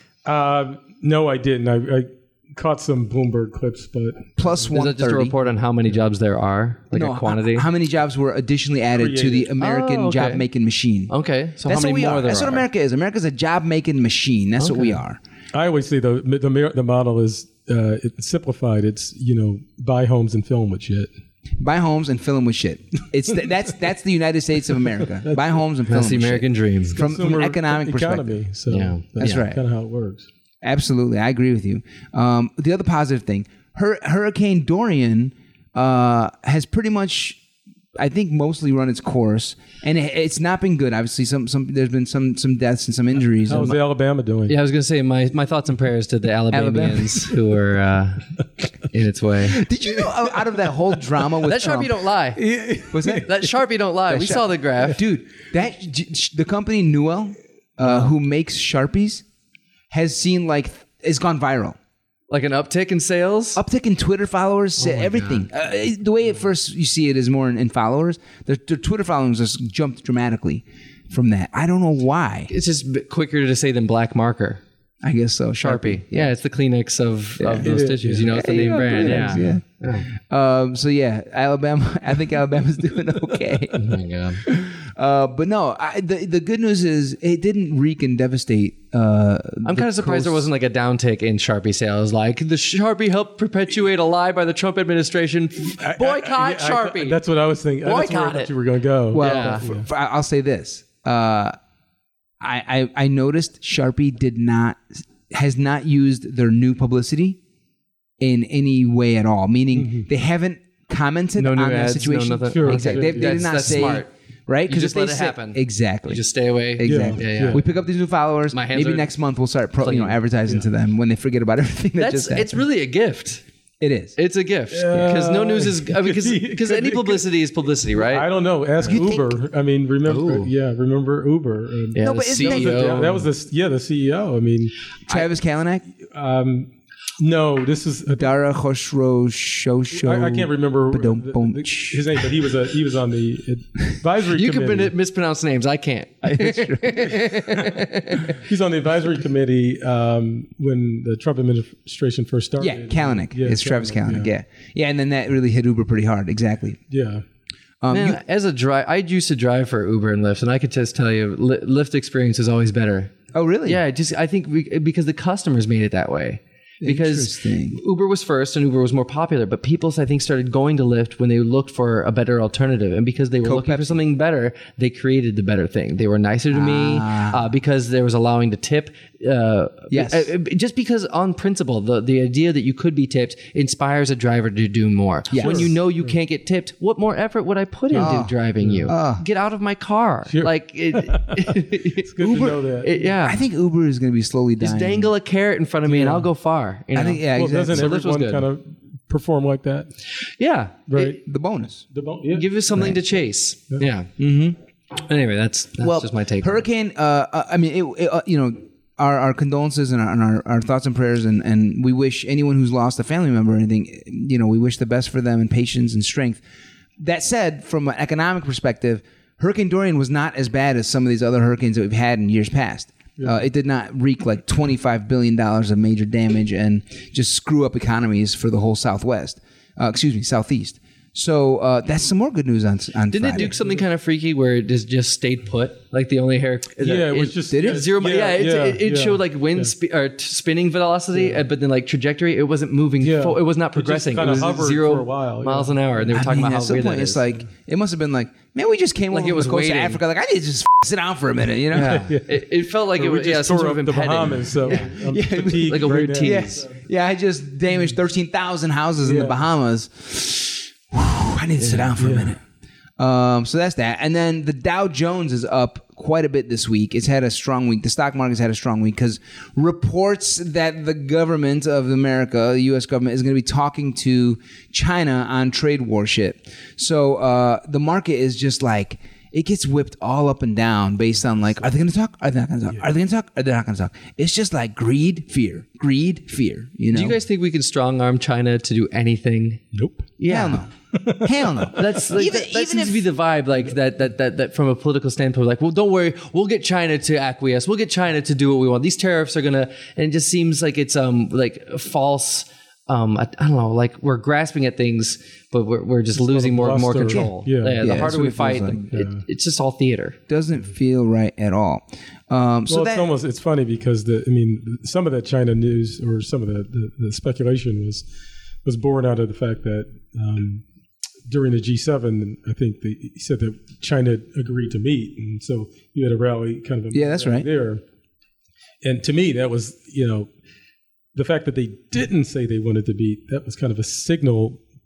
Uh, no, I didn't. I, I caught some Bloomberg clips, but Plus Is one that just a thirty. report on how many jobs there are, like No, a quantity? How, how many jobs were additionally added to the American Oh, okay. job making machine? okay, so That's what how many we more are. there That's are? what America is. America's a job making machine. That's what we are. I always say the the mer- the model is uh, it's simplified. It's you know buy homes and film with shit. Buy homes and fill them with shit. It's th- that's that's the United States of America. Buy homes and fill That's the them with American dream. shit. From, from an economic perspective. economy. So Yeah. That's right. Kind of how it works. Absolutely, I agree with you. Um, the other positive thing, Hur- Hurricane Dorian uh, has pretty much I think mostly run its course, and it, it's not been good. Obviously, some some there's been some some deaths and some injuries. How's the Alabama doing? Yeah, I was gonna say my, my thoughts and prayers to the Alabamians who are uh, in its way. Did you know out out of that whole drama with That Trump, Sharpie don't lie. was that That Sharpie don't lie. We Sharp- saw the graph. dude that j- sh- the company Newell, uh, who makes sharpies, has seen like has gone viral. Like an uptick in sales. uptick in Twitter followers, everything. Uh, it- the way at first you see it is more in, in followers. Their, their Twitter followings just jumped dramatically from that. I don't know why. It's just b- quicker to say than black marker. I guess so. Sharpie. Yeah, it's the Kleenex of, of those is, tissues. You know, it's the name brand. Yeah. yeah. Um, so yeah, Alabama. I think Alabama's doing okay. Oh my God. Uh, but no, I, the the good news is it didn't wreak and devastate. Uh, I'm kind of surprised there wasn't like a downtick in Sharpie sales. Like the Sharpie helped perpetuate a lie by the Trump administration. Boycott I- I- yeah, I- Sharpie. that's what I was thinking. that's where I Boycott thought it. you were going to go. Well, Yeah. f- f- I- I'll say this. Uh, I, I I noticed Sharpie did not has not used their new publicity in any way at all. Meaning they haven't commented Mm-hmm. No on new ads, that no situation. nothing. Sure. Exactly. They, they did That's- not that's say smart. right You just if they let it say- happen. Exactly. You just stay away. Exactly. Yeah, yeah. We pick up these new followers. My hands Maybe are next month we'll start pro, you know clean. advertising to them when they forget about everything that That's just it's happened. really a gift. it is. It's a gift because no news is Yeah. because It because could any be- publicity is publicity, right? I don't know. Ask Uber. I mean, remember? Ooh. Yeah, remember Uber. And yeah, No, the E but isn't that- CEO. Yeah, that was the yeah the CEO. I mean, Travis Kalanick, um, no, this is Dara Khosrow Shosho. I, I can't remember the- Ba-dum, boom. the- his name, but he was a he was on the advisory you can committee. min- mispronounce names. I can't. He's on the advisory committee um, when the Trump administration first started. Yeah, Kalanick. Yeah, it's Travis Kalanick, Kalanick. Yeah. yeah, and then that really hit Uber pretty hard. Exactly. Yeah, Um, Man, you- as a drive, I used to drive for Uber and Lyft, and I could just tell you, Li- Lyft experience is always better. oh, really? Yeah, it just I think we, because the customers made it that way. Because Interesting. Uber was first and Uber was more popular, but people I think started going to Lyft when they looked for a better alternative, and because they were looking for something better, they created the better thing. They were nicer to me Ah. uh, because there was allowing to tip. Uh, Yes. uh, just because on principle, the the idea that you could be tipped inspires a driver to do more. When you know you can't get tipped, what more effort would I put into Ah. driving you? get out of my car! Like it, it's good to know that. it- yeah, I think Uber is going to be slowly dying. just dangle a carrot in front of me and I'll go far. you I know? think, yeah, well, exactly. doesn't So this was everyone good. kind of perform like that? yeah. Right. It- the bonus. The bo- yeah. give you something to chase. Yeah. Mm-hmm. Anyway, that's, that's well, just my take. on it. Hurricane. Uh, uh, I mean, it, it, uh, you know, our, our condolences and, our, and our, our thoughts and prayers, and, and we wish anyone who's lost a family member or anything, you know, we wish the best for them and patience and strength. That said, from an economic perspective, Hurricane Dorian was not as bad as some of these other hurricanes that we've had in years past. Uh, it did not wreak like $25 billion of major damage and just screw up economies for the whole Southwest, uh, excuse me, Southeast. So uh, that's some more good news on, on Didn't it Friday. do something kind of freaky where it just, just stayed put? Like the only hair. Yeah, it was just- did it yeah, zero. Yeah, yeah, it, yeah, it, it yeah. showed like wind spe- or t- spinning velocity, uh, but then like trajectory, it wasn't moving. Yeah. Fo- it was It not just progressing. It, kinda was hovered zero for a while, miles yeah. an hour, and they were talking mean, about at how some weird point, that it's is. like it must have been like, man, we just came Like over it from was the coast waiting. of Africa. Like I need to just sit down for a minute, you know? yeah. It, it felt like it we was just yeah, some tore sort up of the impediment. Bahamas, so I'm Yeah. fatigued Like a right weird now. tease. Yeah. yeah, I just damaged thirteen thousand houses in the Yeah. Bahamas. Whew, I need to sit down for a minute. Um, so that's that. And then the Dow Jones is up quite a bit this week. It's had a strong week. The stock market's had a strong week because reports that the government of America, the U.S. government, is going to be talking to China on trade war shit. So uh, the market is just like it gets whipped all up and down based on like, are they going to talk? Are they not going to talk? Are they going to talk? Are they not going to talk? It's just like greed, fear, greed, fear. You know? Do you guys think we can strong arm China to do anything? Nope. Hell no. Hell no. That's like, Even- that, that even seems if- to be the vibe, like that, that that that from a political standpoint, like, well, don't worry, we'll get China to acquiesce, we'll get China to do what we want. These tariffs are gonna, and it just seems like it's um like false. Um, I, I don't know, like we're grasping at things, but we're, we're just losing more and more bluster. control. Yeah. Yeah. the Yeah, that's harder what we it feels fight, like. the, it, it's just all theater. doesn't feel right at all. Um, so well, that it's almost it's funny because the I mean some of that China news or some of the, the, the speculation was was born out of the fact that um, during the G7, I think they he said that China agreed to meet, and so you had a rally kind of a Yeah, that's right. there. And to me, that was you know the fact that they didn't say they wanted to meet that was kind of a signal